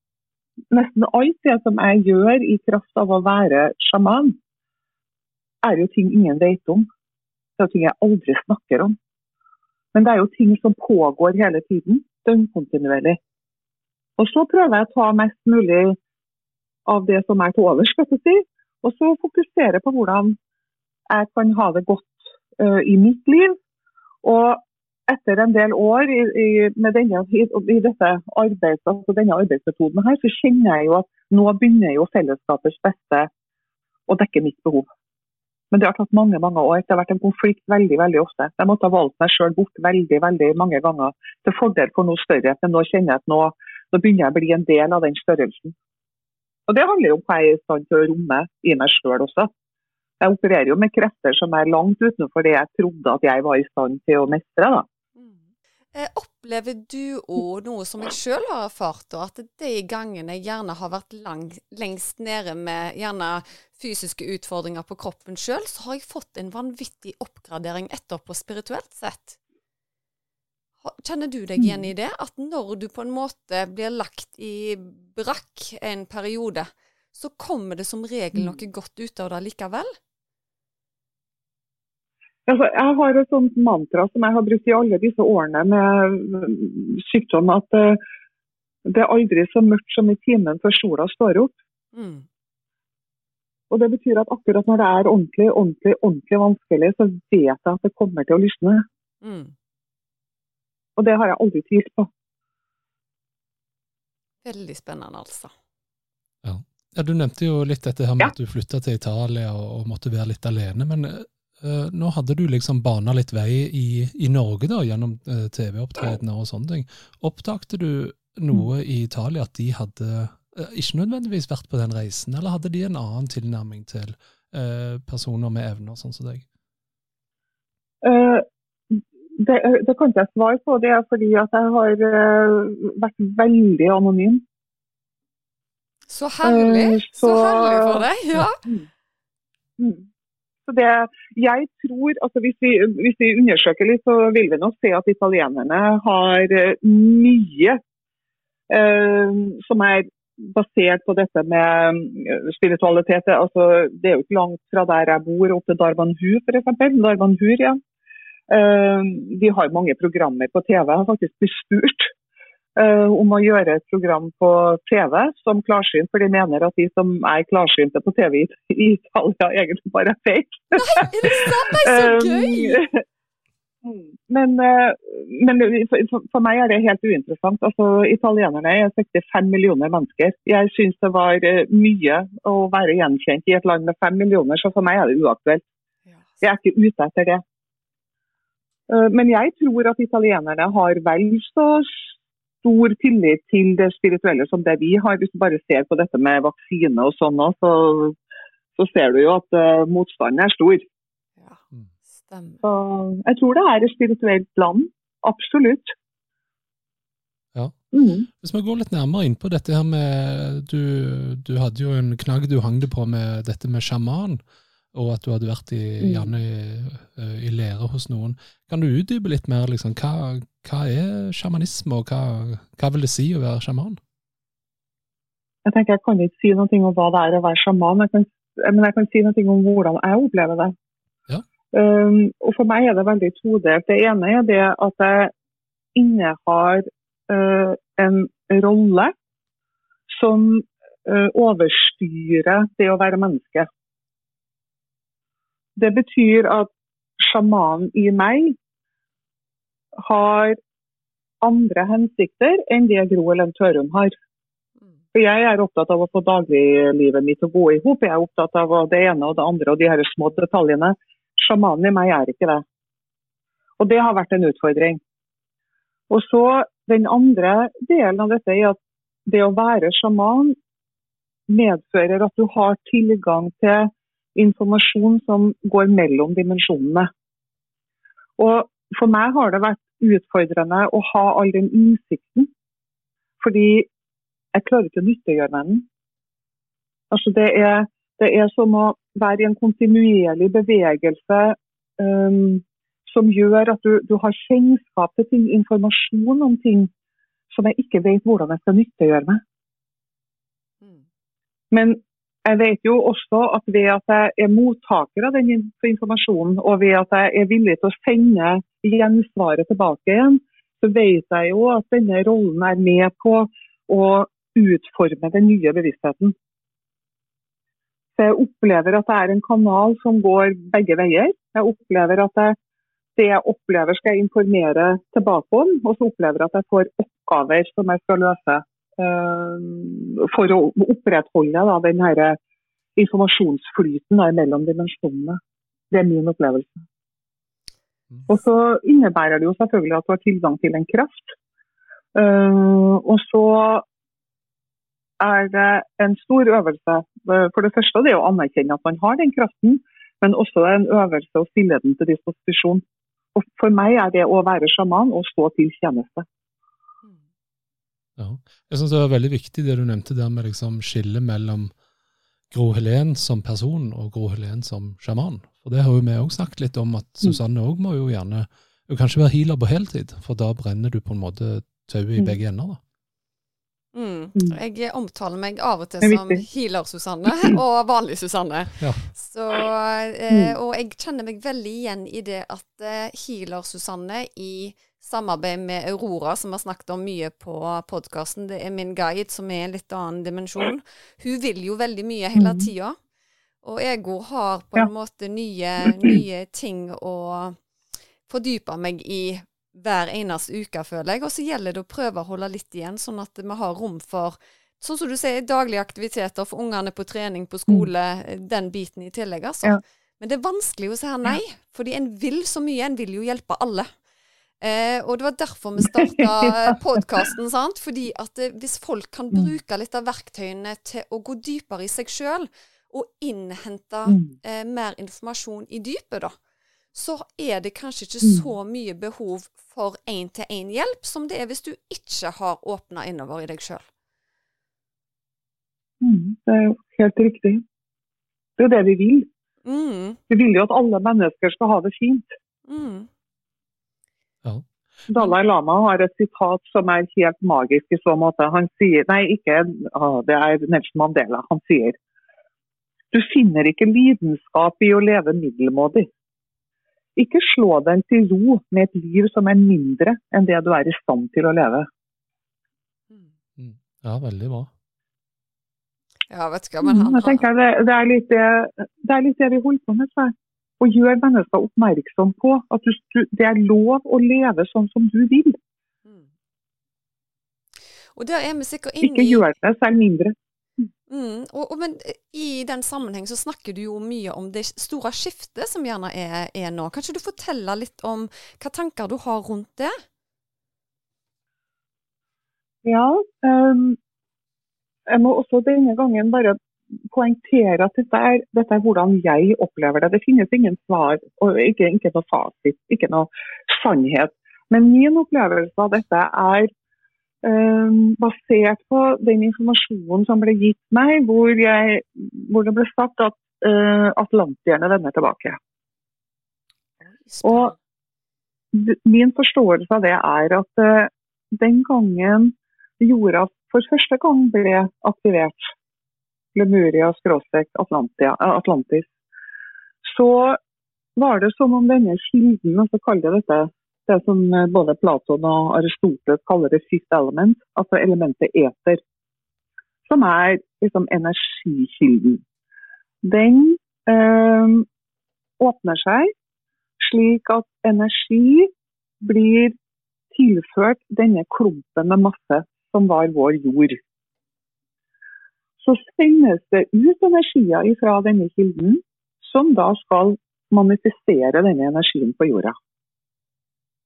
nesten alt det som jeg gjør i kraft av å være sjaman, er jo ting ingen vet om. Det er jo ting jeg aldri snakker om. Men det er jo ting som pågår hele tiden, døgnkontinuerlig. Og så prøver jeg å ta mest mulig av det som er til overs, skal jeg si, og så fokusere på hvordan jeg kan ha det godt uh, i mitt liv. Og etter en del år i, i, denne, i, i arbeids, altså denne arbeidsmetoden her, så kjenner jeg jo at nå begynner jo fellesskapets beste å dekke mitt behov. Men det har tatt mange mange år. Det har vært en konflikt veldig veldig ofte. Jeg måtte ha valgt meg sjøl bort veldig veldig mange ganger til fordel for noe større. Men nå kjenner jeg at nå, nå begynner jeg å bli en del av den størrelsen. Og Det handler jo om hva jeg er i stand til å romme i meg sjøl også. Jeg opererer jo med krefter som er langt utenfor det jeg trodde at jeg var i stand til å mestre. da. Eh, opplever du òg noe som jeg sjøl har erfart, og at de gangene jeg gjerne har vært lang, lengst nede med gjerne fysiske utfordringer på kroppen sjøl, så har jeg fått en vanvittig oppgradering etterpå spirituelt sett? Kjenner du deg igjen i det? At når du på en måte blir lagt i brakk en periode, så kommer det som regel noe godt ut av det likevel? Altså, jeg har et sånt mantra som jeg har brukt i alle disse årene med sykdom, at eh, det er aldri så mørkt som i timen før sola står opp. Mm. Og det betyr at akkurat når det er ordentlig, ordentlig, ordentlig vanskelig, så vet jeg at det kommer til å lysne. Mm. Og det har jeg aldri tvilt på. Veldig spennende, altså. Ja. ja, Du nevnte jo litt dette her med Ja. at du flytta til Italia og, og måtte være litt alene. Men eh, nå hadde du liksom bana litt vei i, i Norge da, gjennom eh, TV-opptredener og sånne ting. Oppdagte du noe i Italia at de hadde eh, ikke nødvendigvis vært på den reisen, eller hadde de en annen tilnærming til eh, personer med evner sånn som deg? Eh, det, det kan ikke jeg svare på. Det er fordi at jeg har eh, vært veldig anonym. Så herlig! Eh, Så så- herlig for deg! Ja. Mm. Så det, jeg tror, altså hvis, vi, hvis vi undersøker litt, så vil vi nok se at italienerne har eh, mye eh, som er basert på dette med eh, spiritualitet. Altså, det er jo ikke langt fra der jeg bor opp til Darbanhur f.eks. Darbanhur, ja. Eh, de har mange programmer på TV. Jeg har faktisk blitt spurt om å gjøre et program på TV som klarsynt, for de mener at de som er klarsynte på TV i, i Italia, egentlig bare er fake. Nei, Er det sant? Så gøy! Mm. Men, eh, men for, for- meg er det helt uinteressant. Altså, italienerne er 65 millioner mennesker. Jeg syns det var eh, mye å være gjenkjent i et land med 5 millioner, så for meg er det uaktuelt. Jeg er ikke ute etter det. Eh, Men jeg tror at italienerne har vel så stor tillit til det spirituelle som det vi har. Hvis du bare ser på dette med vaksine og sånn så, så ser du jo at uh, motstanden er stor. ja. Mm. Stemmer. Så jeg tror det er et spirituelt land. Absolutt. Ja. Mm. Hvis vi går litt nærmere inn på dette her med Du, du hadde jo en knagg du hang det på med dette med sjaman, og at du hadde vært i, Mm. gjerne i, eh, i lære hos noen. Kan du utdype litt mer? liksom, Hva, hva er sjamanisme, og hva, hva vil det si å være sjaman? Jeg tenker jeg kan ikke si noe om hva det er å være sjaman, jeg kan, men jeg kan si noe om hvordan jeg opplever det. Ja. Um, og For meg er det veldig todelt. Det ene er det at jeg innehar uh, en rolle som uh, overstyrer det å være menneske. Det betyr at sjamanen i meg har andre hensikter enn det Gro Ellen Tørum har. Mm. For Jeg er opptatt av å få dagliglivet mitt til å gå i hop. Jeg er opptatt av det ene og det andre og de her små detaljene. Sjamanen i meg er ikke det. Og det har vært en utfordring. Og så Den andre delen av dette er at det å være sjaman medfører at du har tilgang til informasjon som går mellom dimensjonene. Og For meg har det vært utfordrende å ha all den innsikten. Fordi jeg klarer ikke å nyttiggjøre meg den. Altså det, er, det er som å være i en kontinuerlig bevegelse um, som gjør at du, du har kjennskap til ting, informasjon om ting som jeg ikke vet hvordan jeg skal nyttiggjøre meg. Mm. Men jeg vet jo også at ved at jeg er mottaker av den informasjonen, og ved at jeg er villig til å sende gjensvaret tilbake igjen, så vet jeg jo at denne rollen er med på å utforme den nye bevisstheten. Så jeg opplever at det er en kanal som går begge veier. Jeg opplever at jeg, det jeg opplever skal jeg informere tilbake om, og så opplever jeg at jeg får oppgaver som jeg skal løse for å opprettholde da, den her informasjonsflyten da, mellom dimensjonene. Det er min opplevelse. Og så innebærer det jo selvfølgelig at du har tilgang til en kraft. Eh, og så er det en stor øvelse. Eh, For det første det er å anerkjenne at man har den kraften, men også en øvelse å stille den til disposisjon. Og for meg er det å være sjaman og stå til tjeneste. Mm. Ja. Jeg synes det var veldig viktig det du nevnte der med liksom skillet mellom Gro Helen som person og Gro Helen som sjaman. For det har jo vi òg snakket litt om, at Susanne òg må jo gjerne jo kanskje være healer på heltid, for da brenner du på en måte tauet i Mm. begge ender. da. Mm. Mm. Jeg omtaler meg av og til som healer-Susanne og vanlig Susanne. Ja. Så, eh, og jeg kjenner meg veldig igjen i det at eh, healer-Susanne i samarbeid med Aurora, som har snakket om mye på podkasten, det er min guide, som er en litt annen dimensjon. Hun vil jo veldig mye hele Mm. tida. Og ego har på en Ja. måte nye, nye ting å fordype meg i hver eneste uke, føler jeg. Og så gjelder det å prøve å holde litt igjen, sånn at vi har rom for Sånn som du sier, daglige aktiviteter for ungene på trening, på skole, den biten i tillegg, altså. Ja. Men det er vanskelig å si nei, fordi en vil så mye. En vil jo hjelpe alle. Eh, og det var derfor vi starta podkasten, sant. Fordi at eh, hvis folk kan bruke litt av verktøyene til å gå dypere i seg sjøl, og innhente Mm. eh, mer informasjon i dypet, da, så er det kanskje ikke Mm. så mye behov for én-til-én-hjelp som det er hvis du ikke har åpna innover i deg sjøl. Mm, det er jo helt riktig. Det er jo det vi vil. Mm, Vi vil jo at alle mennesker skal ha det fint. mm, Dalai Lama har et sitat som er helt magisk i så måte. Han sier, nei, ikke, ah, det er Nelson Mandela. Han sier du finner ikke lidenskap i å leve middelmådig. Ikke slå deg til ro med et liv som er mindre enn det du er i stand til å leve. mm. Ja, veldig bra. Ja, vet du hva, men han, Mm, jeg tenker det, det, er litt det, det er litt det vi holder på med. tror Å gjøre mennesker oppmerksom på at du, du- det er lov å leve sånn som du vil. Mm. Og der er vi sikkert inne Ikke gjør det selv mindre. mm, og, og, Men i den sammenheng så snakker du jo mye om det store skiftet som gjerne er, er nå. Kan ikke du fortelle litt om hva tanker du har rundt det? Ja, um, jeg må også denne gangen bare poengtere at dette er, dette er hvordan jeg opplever det. Det finnes ingen svar og ikke, ikke noe fasit, ikke noe sannhet. Men min opplevelse av dette er um, basert på den informasjonen som ble gitt meg, hvor, jeg, hvor det ble sagt at uh, atlanterne vender tilbake. Og min forståelse av det er at uh, den gangen jorda for første gang ble aktivert, Lemuria skråstrek eh, Atlantis, så var det som om denne kilden, altså kaller det dette, det som eh, både Platon og Aristoteles kaller det fifth element, altså elementet eter, som er liksom energikilden. Den øh, åpner seg slik at energi blir tilført denne klumpen med masse som var vår jord. Så sendes det ut energier fra denne kilden, som da skal manifestere denne energien på jorda.